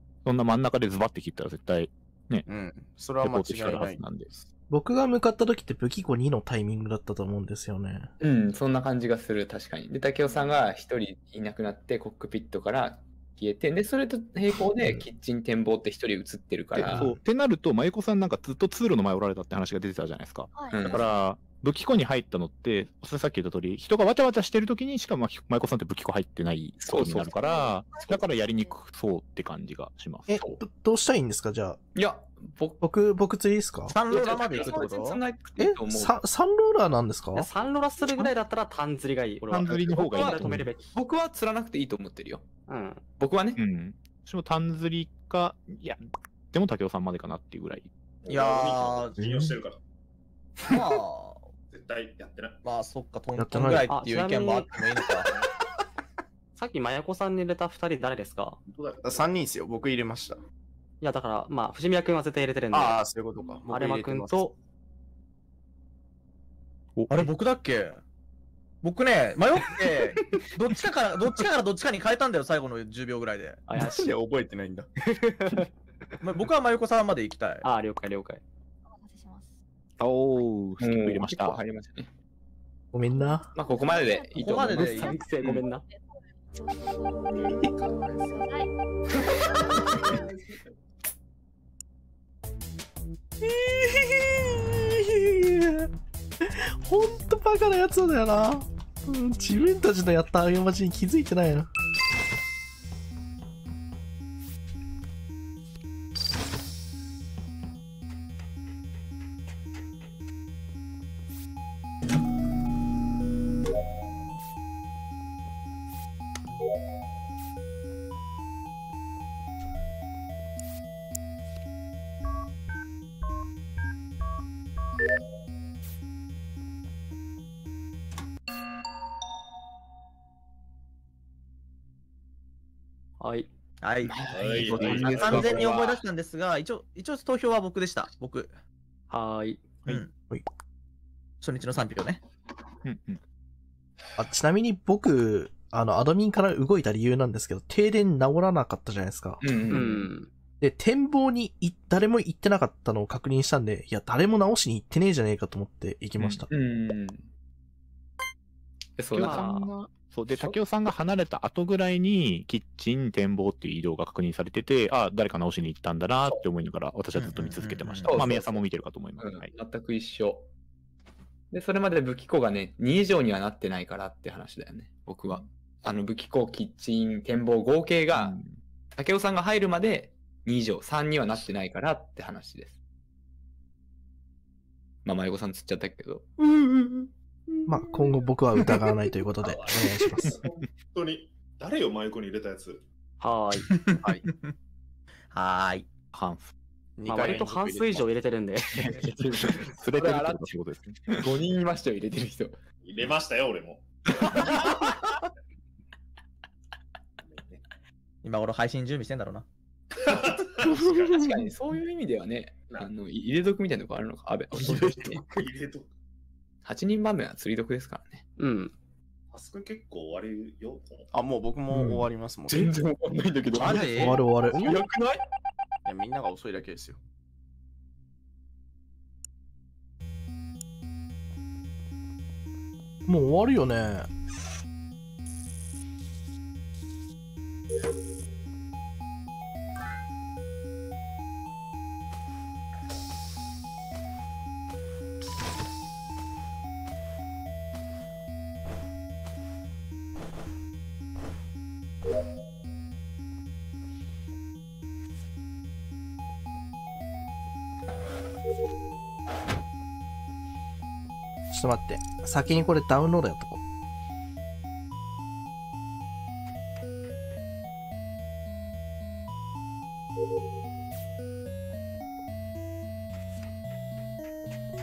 そんな真ん中でズバッて切ったら絶対、うん。それは間違いない。ずなんで。僕が向かった時って武器庫2のタイミングだったと思うんですよね。うん、そんな感じがする、確かに。で、竹雄さんが一人いなくなって、コックピットから消えて、で、それと並行でキッチン展望って一人映ってるから、でそうってなると、舞子さんなんかずっと通路の前おられたって話が出てたじゃないですか。はい。うんだから、武器庫に入ったのって、さっき言った通り、人がわちゃわちゃしてる時にしかも舞子さんって武器庫入ってないことになるから、だからやりにくそうって感じがします。え、どどうしたいんですか？じゃあ。いや、僕、僕、僕釣りですか？サンローラーまで行くってこそと？んなくていえいと思う。ササンローラーなんですか？サンロラするぐらいだったら単釣りがいい。俺は。単釣りの方がいい止めるべき。僕は釣らなくていいと思ってるよ。うん。僕はね。うん。私も単釣りか、いや、でも竹雄さんまでかなっていうぐらい。いやー信用してるから。まあ、絶対やってない。まあ、そっか、トントンぐらいっていう意見もあってもいいのか。さっき真横さんに入れた二人誰ですか？本当だよ。3人ですよ。僕入れました。いや、だから、まあ、藤宮くんは絶対入れてるんで。ああ、そういうことか。僕アレマ入れてますくんと、あれ、僕だっけ？僕ね、迷って、どっちかから、どっちかからどっちかに変えたんだよ、最後の10秒ぐらいで。怪しい。覚えてないんだ？ま僕は真由子さんまで行きたい。ああ、了解了解。お。おー、スキップ入れました。入りましたね。ごめんな。まあ、ここまででいいと思います。ここまででいいごめんな。はい。ほんとバカなやつだよな。うん自分たちのやった過ちに気づいてないな。はい。はい。はいあ完全に思い出したんですが、一応、一応投票は僕でした。僕。はーい。うん。はい初日の3票ね。うんうん。あちなみに僕、あの、アドミンから動いた理由なんですけど、停電治らなかったじゃないですか。うん。で、展望にい誰も行ってなかったのを確認したんで、いや、誰も直しに行ってねえじゃねえかと思って行きました。うん。うんか雄さんが、そうで、竹雄さんが離れた後ぐらいに、キッチン、展望っていう移動が確認されてて、あ誰か直しに行ったんだなって思いながら、私はずっと見続けてました。まあ、宮さんも見てるかと思います。全く一緒。で、それまで武器庫がね、2以上にはなってないからって話だよね、僕は。あの武器庫、キッチン、展望合計が、竹雄さんが入るまで2以上、3にはなってないからって話です。まあ、迷子さん釣っちゃったけど。まあ、今後僕は疑わないということで、お願いします。本当に。誰よ、真横に入れたやつ。はーい。はい。はーい。ハンス。まあ、割と半数以上入れてるんで。すれてるってですね。5人いましたよ、入れてる人。入れましたよ、俺も。今頃配信準備してんだろうな。確かに、そういう意味ではね、あの入れ毒みたいなとこあるのか、安倍。入れと。8人番目は釣り毒ですからね。うん。タスク結構終わるよ。あ、もう僕も終わりますもん。全然わかんないんだけど。マジ終わる終わる。早くない？いやみんなが遅いだけですよ。もう終わるよね。っと待って。先にこれダウンロードやっとこう。